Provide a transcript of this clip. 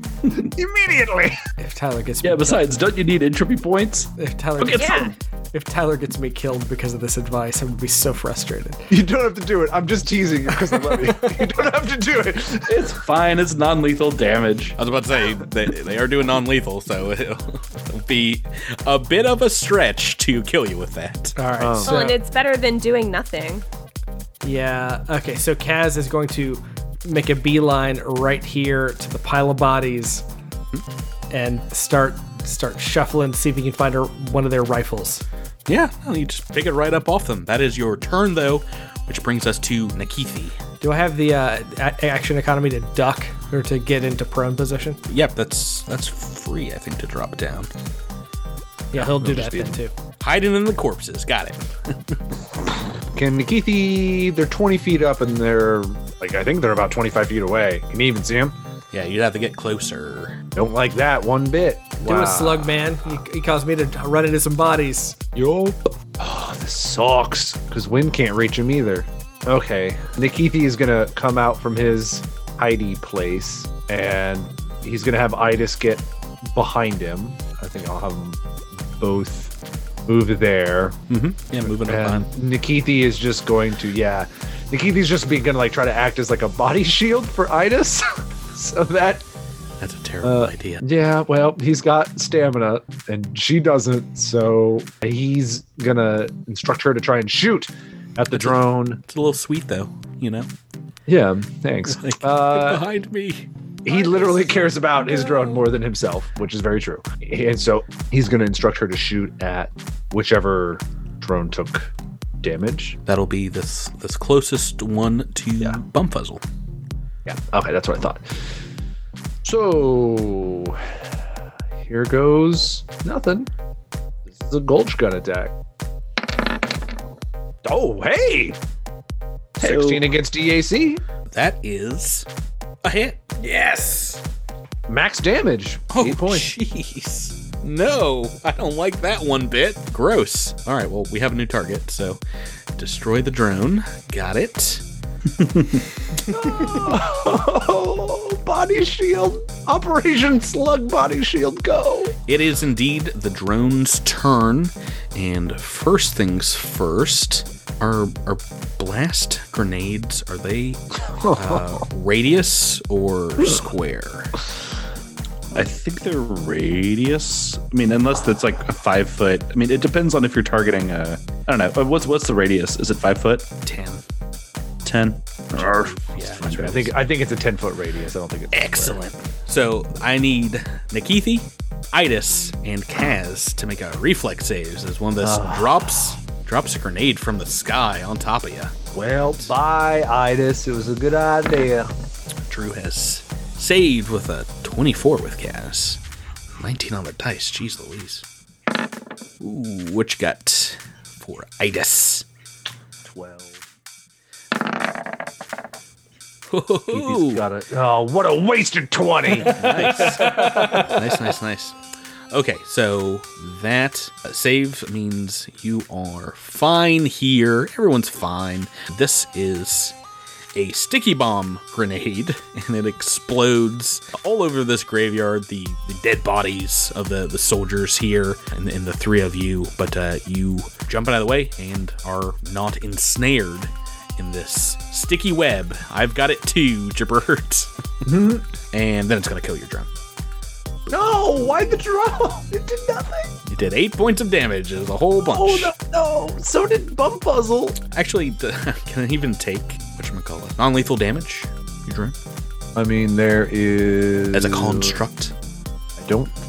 Immediately. If Tyler gets Yeah. me, Besides, don't you need entropy points? if Tyler Go get gets, some. if Tyler gets me killed because of this advice, I'm gonna be so frustrated. You don't have to do it. I'm just teasing you because I love you. You don't have to do it. It's fine. It's non-lethal damage. I was about to say they, they are doing non-lethal, so it'll be a bit of a stretch to kill you with that. All right. So, Well, and it's better than doing nothing. yeah. Okay. So Kaz is going to make a beeline right here to the pile of bodies, and start start shuffling, see if he can find her, one of their rifles. Yeah, no, you just pick it right up off them. That is your turn, though, which brings us to Nikithi. Do I have the uh, a- action economy to duck or to get into prone position? Yep, that's that's free, I think, to drop down. Yeah, he'll do that then too. Hiding in the corpses, got it. Can Nikithi? They're 20 feet up and they're like I think they're about 25 feet away. Can you even see them? Yeah, you'd have to get closer. Don't like that one bit. Do a slug, man. He, he caused me to run into some bodies. Yo. Oh, this sucks. Because Win can't reach him either. Okay. Nikithi is going to come out from his hidey place and he's going to have Idis get behind him. I think I'll have them both move there. Yeah, moving up And Nikithi Um, is just going to, yeah. Nikithi's just going to like try to act as like a body shield for Idis. so that That's a terrible idea. yeah, well, he's got stamina and she doesn't, so he's gonna instruct her to try and shoot at the drone. It's a little sweet, though, you know? Yeah, thanks. Uh, Behind me. he literally cares about his drone more than himself, which is very true. And so he's gonna instruct her to shoot at whichever drone took damage. That'll be this this closest one to Bumfuzzle. Yeah, okay, that's what I thought. So here goes nothing. This is a gulch gun attack. Oh, hey! 16 against EAC. That is a hit. Yes. Max damage. Oh, Eight points. jeez. No, I don't like that one bit. Gross. All right, well, we have a new target, so destroy the drone. Got it. Oh, body shield. Operation Slug Body Shield, go. It is indeed the drone's turn, and first things first, are are blast grenades are they uh, radius or square? I think they're radius. I mean, unless it's like a five foot. I mean, it depends on if you're targeting a. I don't know. Uh, What's what's the radius? Is it five foot? Ten. Ten? Yeah, that's I think I think it's a ten foot radius. I don't think it's Excellent. So I need Nikithi, Itis, and Kaz to make a reflex saves as one of this drops drops a grenade from the sky on top of you. Well, bye, Itis. It was a good idea. Drew has saved with a 24 with Kaz. 19 on the dice. Jeez Louise. Ooh, what you got for Itis? 12 Ooh, Got it. Oh, what a wasted twenty. nice. nice, nice, nice. Okay, so that uh, save means you are fine here. Everyone's fine. This is a sticky bomb grenade, and it explodes all over this graveyard. The, the dead bodies of the, the soldiers here, and, and the three of you. But uh, you jump out of the way and are not ensnared in this sticky web. I've got it too, Gibbert. and then it's gonna kill your drone. no, why the drone? It did nothing. You did eight points of damage. It was a whole bunch. Oh no, no. So did Bum Puzzle. Actually, th- can it even take whatchamacallit? Non lethal damage? You drew? I mean, there is. As a construct? I don't